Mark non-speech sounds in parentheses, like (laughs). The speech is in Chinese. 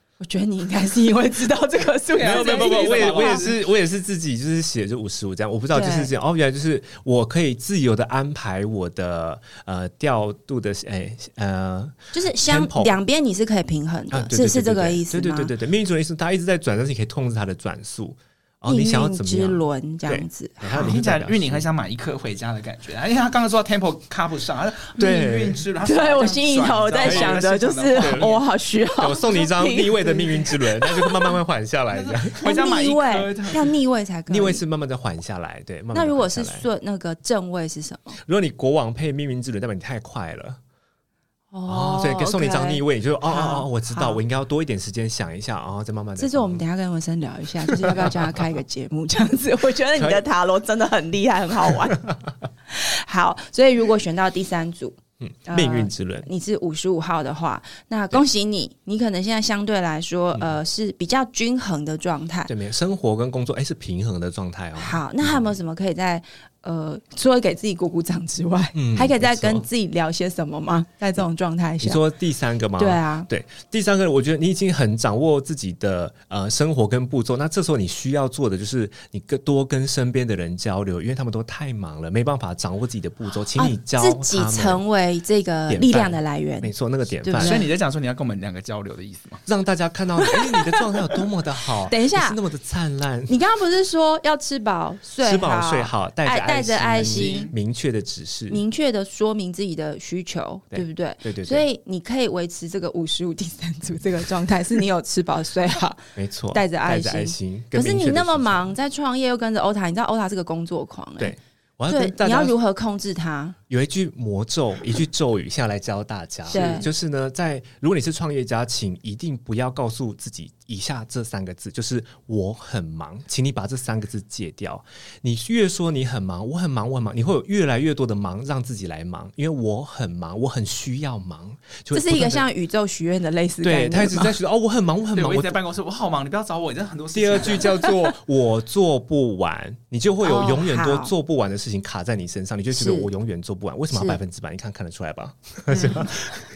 我觉得你应该是因为知道啊这个数字，没有没有不不，没有我也没有我也是我也是自己就是写就五十五这样，我不知道就是这样哦，原来就是我可以自由的安排我的呃调度的哎呃就是相 Tempo 两边你是可以平衡的，啊，对对对是是这对个对意思吗？对对对对对，命运主的意思，它一直在转，但是你可以控制它的转速。哦，你命想要运怎么之样？轮这样子。哎它的名字听起来代表玉宁是很想买一颗回家的感觉，因为他刚刚说 tempo 卡不上，他说对命运之轮，他手这对样我心里头在转想着，就是我好需对要我送你一张逆位的命运之轮，那就慢慢慢慢缓下来，这样回家要买逆一位颗这样，要逆位才可以。逆位是慢慢的缓下来，对。慢慢地那如果缓下是来顺那个正位是什么？如果你国王配命运之轮，代表你太快了。哦，所以给送你一张 OK 逆位，你就哦哦好哦，我知道，好我应该要多一点时间想一下，然后再慢慢地这是我们等一下跟文森聊一下， (laughs) 就是要不要叫他开一个节目这样 (laughs) 子？我觉得你的塔罗真的很厉害，很好玩。好，所以如果选到第三组，呃嗯命运之轮。你是五十五号的话，那恭喜你，你可能现在相对来说，呃，是比较均衡的状态。嗯对，没有生活跟工作，哎，是平衡的状态哦。好，那还有没有什么可以在呃，除了给自己鼓鼓掌之外，(laughs) 嗯还可以再没错跟自己聊些什么吗？在这种状态你下，说第三个吗？对啊，对，第三个，我觉得你已经很掌握自己的呃生活跟步骤。那这时候你需要做的就是，你更多跟身边的人交流，因为他们都太忙了，没办法掌握自己的步骤，请啊你教他自们。己成为这个典范力量的来源。没错，那个典对不范，对所以你在讲说你要跟我们两个交流的意思吗？让大家 (laughs) 看到你，哎，你的状态有多么的好，等一下你是那么的灿 (laughs) 烂。你刚刚不是说要吃饱睡吃饱睡好，带着爱带着爱心心，明确的指示，明确的说明自己的需求，对对不对？对对对，所以你可以维持这个五十五第三组这个状态，是你有吃饱睡 (laughs) 好。没错，带着爱带着爱心。可跟是明你确的那么指示，忙，在创业又跟着欧塔，你知道欧塔是个工作狂、哎对，我要跟对，大你要家如何控制它？有一句 (laughs) 魔咒，一句咒语，下来教大家，对就是呢，在如果你是创业家，请一定不要告诉自己以下这三个字，就是我很忙，请你把这三个字戒掉。你越说你很忙，我很忙，我很忙，你会有越来越多的忙让自己来忙，因为我很忙，我很需要忙，就这会是一个不断像宇宙许愿的类似地概对念他一直吗在学哦，我很忙，我很对，忙，我一我直在办公室，我好忙，你不要找我，真的很多事情。第二句叫做“我做不完”，你就会有哦永远多好做不完的事情卡在你身上，你就觉是得我永远做不完。为什么要是百分之百？你看看得出来吧？